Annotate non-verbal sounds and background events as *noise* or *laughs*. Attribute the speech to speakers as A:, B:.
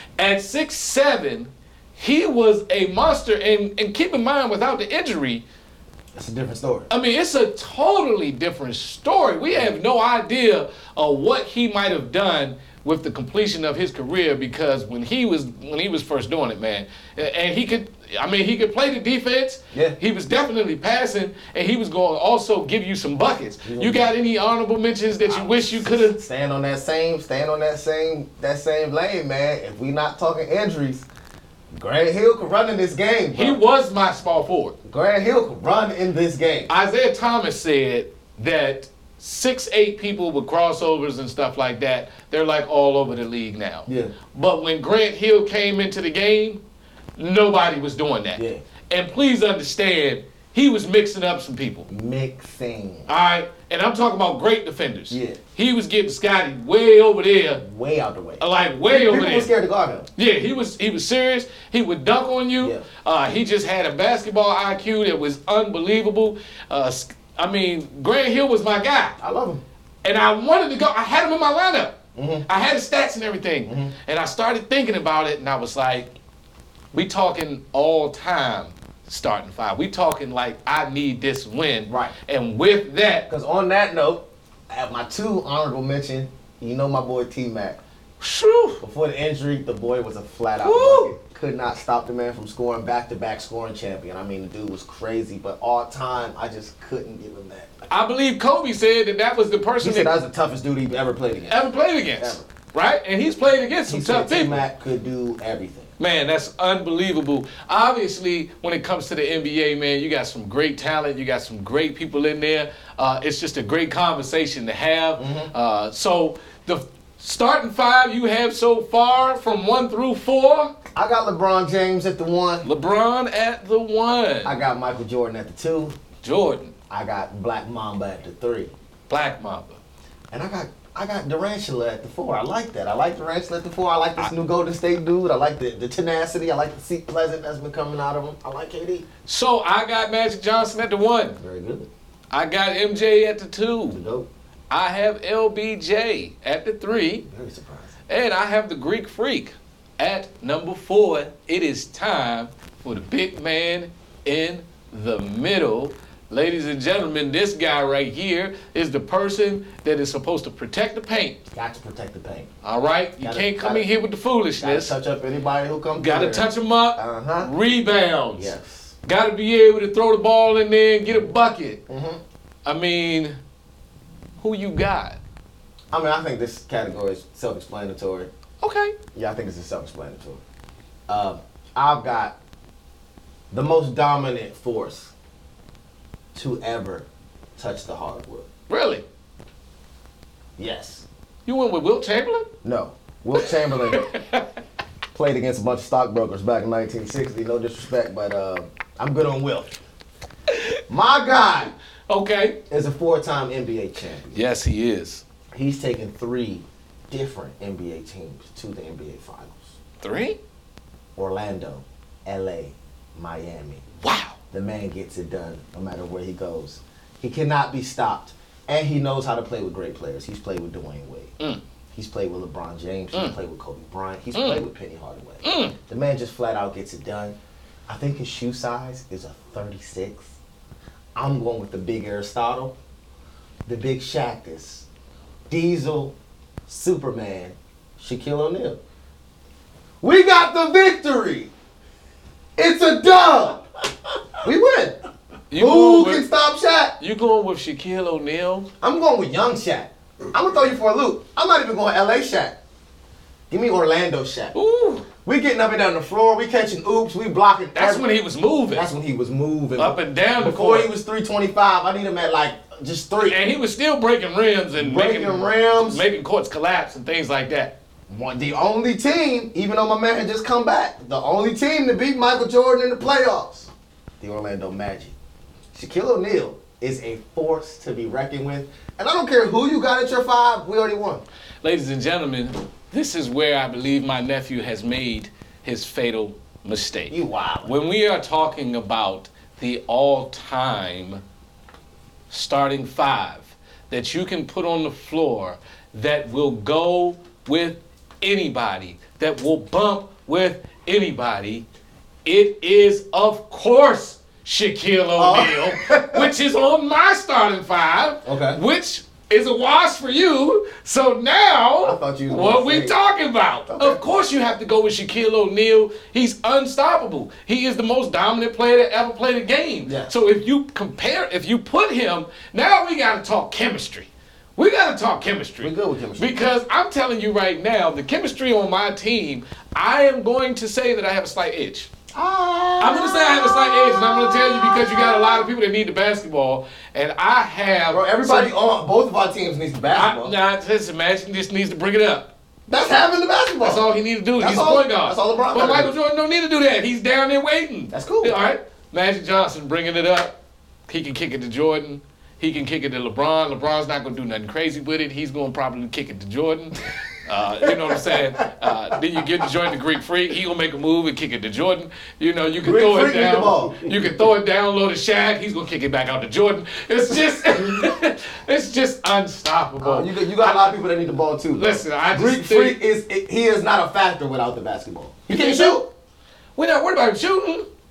A: at six seven, he was a monster. And and keep in mind, without the injury,
B: That's a different story.
A: I mean, it's a totally different story. We have no idea of what he might have done with the completion of his career because when he was when he was first doing it, man, a- and he could. I mean, he could play the defense.
B: Yeah.
A: He was definitely passing, and he was going to also give you some buckets. You got any honorable mentions that you wish you could have?
B: Stand on that same, stand on that same, that same lane, man. If we not talking injuries, Grant Hill could run in this game. Bro.
A: He was my small forward.
B: Grant Hill could run in this game.
A: Isaiah Thomas said that six, eight people with crossovers and stuff like that, they're like all over the league now.
B: Yeah.
A: But when Grant Hill came into the game, nobody was doing that.
B: Yeah.
A: And please understand, he was mixing up some people.
B: Mixing.
A: All right. And I'm talking about great defenders.
B: Yeah.
A: He was getting Scotty way over there,
B: Way out the way.
A: like way over
B: People
A: there.
B: were scared to guard him.
A: Yeah, he was he was serious. He would dunk on you.
B: Yeah.
A: Uh, he just had a basketball IQ that was unbelievable. Uh, s- I mean, Grant Hill was my guy,
B: I love him.
A: and I wanted to go. I had him in my lineup.
B: Mm-hmm.
A: I had his stats and everything, and I started thinking about it, and I was like, "We talking all time starting five. We talking like I need this win,
B: Right.
A: And with that,
B: Because on that note, I have my two honorable mention. You know my boy T Mac.
A: shoo,
B: Before the injury, the boy was a flat out
A: Woo!
B: bucket. Could not stop the man from scoring back to back scoring champion. I mean, the dude was crazy, but all time, I just couldn't give him that.
A: I believe Kobe said that that was the person
B: He said
A: that
B: that was the toughest dude he ever played against.
A: ever played against,
B: Ever.
A: right? And he's played against some
B: He
A: tough
B: said T
A: people.
B: Mac could do everything.
A: Man, that's unbelievable. Obviously, when it comes to the NBA, man, you got some great talent. You got some great people in there. Uh, it's just a great conversation to have. Uh, so the f- starting five you have so far, from one through four,
B: I got LeBron James at the one.
A: LeBron at the one,
B: I got Michael Jordan at the two.
A: Jordan,
B: I got Black Mamba at the three.
A: Black Mamba.
B: And I got I got Durantula at the four. I like that. I like Durantula at the four. I like this new Golden State dude. I like the, the tenacity. I like the seat pleasant that's been coming out of him. I like KD.
A: So I got Magic Johnson at the one.
B: Very good.
A: I got MJ at the
B: The
A: two.
B: dope.
A: I have LBJ at the three.
B: Very surprising.
A: And I have the Greek Freak at number four. It is time for the big man in the middle. Ladies and gentlemen, this guy right here is the person that is supposed to protect the paint.
B: Got to protect the paint.
A: All right, you
B: Gotta-
A: can't come
B: gotta-
A: in here with the
B: Got to
A: foolishness.
B: touch up anybody who comes.
A: Got to
B: in
A: touch them up.
B: Uh-huh.
A: Rebounds.
B: Yes.
A: Got to be able to throw the ball in there and get a bucket.
B: Mm-hmm.
A: I mean, who you got?
B: I mean, I think this category is self-explanatory.
A: Okay.
B: Yeah, I think this is self-explanatory. Um, I've got the most dominant force to ever touch the hardwood.
A: Really?
B: Yes.
A: You went with Will Chamberlain?
B: No. Wilt *laughs* Chamberlain played against a bunch of stockbrokers back in 1960. No disrespect, but uh, I'm good on Wilt. My guy
A: Okay.
B: is a four-time NBA champion.
A: Yes, he is.
B: He's taken three different NBA teams to the NBA Finals:
A: Three?
B: Orlando, LA, Miami.
A: Wow.
B: The man gets it done no matter where he goes. He cannot be stopped. And he knows how to play with great players. He's played with Dwayne Wade. He's played with LeBron James. He's played with Kobe Bryant. He's played with Penny Hardaway. The man just flat out gets it done. I think his shoe size is a 36. I'm going with the big Aristotle, the big Shactus, Diesel, Superman, Shaquille O'Neal. We got the victory. It's a dub. We win.
A: You going
B: Who can
A: with,
B: stop Shaq?
A: you going with Shaquille O'Neal?
B: I'm going with young Shaq. I'm gonna throw you for a loop. I'm not even going LA Shaq. Give me Orlando Shaq.
A: Ooh,
B: We getting up and down the floor. We catching oops. We blocking.
A: that's
B: every-
A: when he was moving,
B: That's when he was moving
A: Up and down the
B: Before
A: court.
B: he was 325. I need him at like just three.
A: and he was still breaking rims and
B: Breaking
A: making
B: rims.
A: making courts collapse and things like that.
B: One- the only team, even though my man had just come back, the only team to beat Michael Jordan in the playoffs, the Orlando Magic. Shaquille O'Neal is a force to be reckoned with, and I don't care who you got at your five. We already won.
A: Ladies and gentlemen, this is where I believe my nephew has made his fatal mistake.
B: You wild.
A: When we are talking about the all-time starting five that you can put on the floor that will go with anybody, that will bump with anybody. It is, of course, Shaquille
B: Oh.
A: O'Neal,
B: *laughs*
A: which is on my starting five,
B: Okay.
A: which is a wash for you. So
B: I
A: now,
B: thought you was
A: what
B: gonna
A: we
B: say-
A: talking about? Of course, you have to go with Shaquille O'Neal. He's unstoppable. He is the most dominant player that ever played a game.
B: Yeah.
A: So if you compare, if you put him, now we got to talk chemistry. We got to talk chemistry.
B: We good with chemistry.
A: Because I'm telling you right now, the chemistry on my team, I am going to say that I have a slight itch.
B: Ah.
A: I'm gonna say I have a slight edge, and I'm gonna tell you because you got a lot of people that need the basketball, and I have.
B: Bro, everybody on both of our teams needs the
A: I,
B: basketball.
A: now, just imagine just needs to bring it up.
B: That's having the basketball.
A: That's all he needs to do.
B: That's
A: He's a
B: all-
A: point guard.
B: that's all LeBron
A: But
B: gotta
A: Michael
B: do.
A: Jordan don't need to do that. He's down there waiting.
B: That's cool.
A: All right. Magic Johnson bringing it up. He can kick it to Jordan. He can kick it to LeBron. LeBron's not gonna do nothing crazy with it. He's gonna probably kick it to
B: *laughs*
A: Jordan. Uh, you know what I'm saying? Uh, then you get to Jordan the Greek Freak. He gonna make a move and kick it to Jordan. You know you can
B: Greek
A: throw
B: Freak
A: it
B: need the
A: down.
B: ball.
A: You can throw it down low to Shaq. He's gonna kick it back out to Jordan. It's just, *laughs* it's just unstoppable.
B: Uh, you, got- you got a lot of people that need the ball too. bro.
A: Listen, I just
B: Greek
A: think-
B: Freak is he is not a factor without the basketball. He can
A: can't
B: shoot.
A: We're not worried about him shooting.